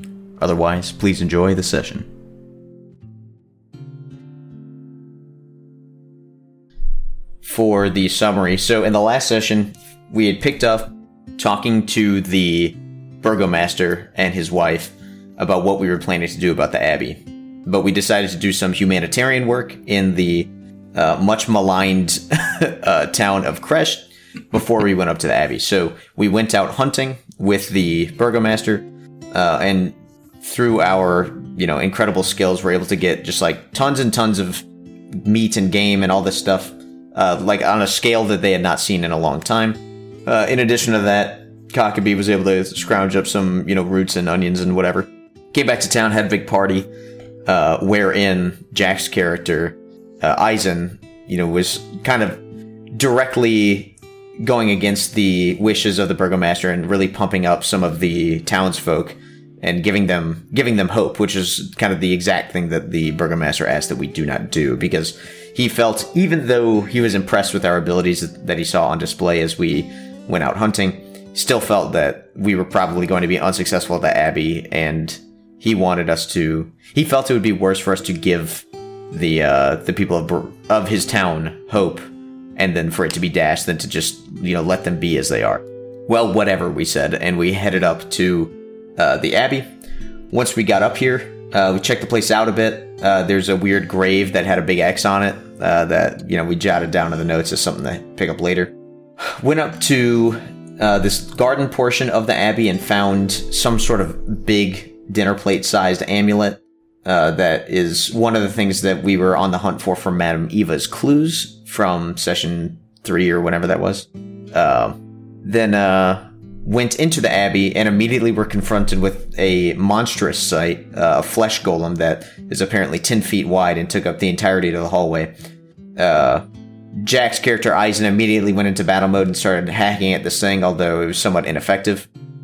Otherwise, please enjoy the session. For the summary, so in the last session, we had picked up talking to the burgomaster and his wife about what we were planning to do about the abbey. But we decided to do some humanitarian work in the uh, much maligned uh, town of Kresh before we went up to the abbey. So we went out hunting with the burgomaster, uh, and through our you know incredible skills, we're able to get just like tons and tons of meat and game and all this stuff, uh, like on a scale that they had not seen in a long time. Uh, in addition to that, Cockabee was able to scrounge up some, you know, roots and onions and whatever. Came back to town, had a big party, uh, wherein Jack's character, uh, Eisen, you know, was kind of directly going against the wishes of the burgomaster and really pumping up some of the townsfolk and giving them giving them hope, which is kind of the exact thing that the burgomaster asked that we do not do because he felt even though he was impressed with our abilities that he saw on display as we went out hunting, still felt that we were probably going to be unsuccessful at the abbey and he wanted us to he felt it would be worse for us to give the uh the people of Bur- of his town hope and then for it to be dashed than to just you know let them be as they are well whatever we said and we headed up to uh, the abbey. Once we got up here, uh, we checked the place out a bit. Uh, there's a weird grave that had a big X on it uh, that you know we jotted down in the notes as something to pick up later. Went up to uh, this garden portion of the abbey and found some sort of big dinner plate sized amulet. Uh, that is one of the things that we were on the hunt for from Madame Eva's clues from session three or whenever that was. Uh, then uh, went into the abbey and immediately were confronted with a monstrous sight uh, a flesh golem that is apparently 10 feet wide and took up the entirety of the hallway uh, jack's character eisen immediately went into battle mode and started hacking at this thing although it was somewhat ineffective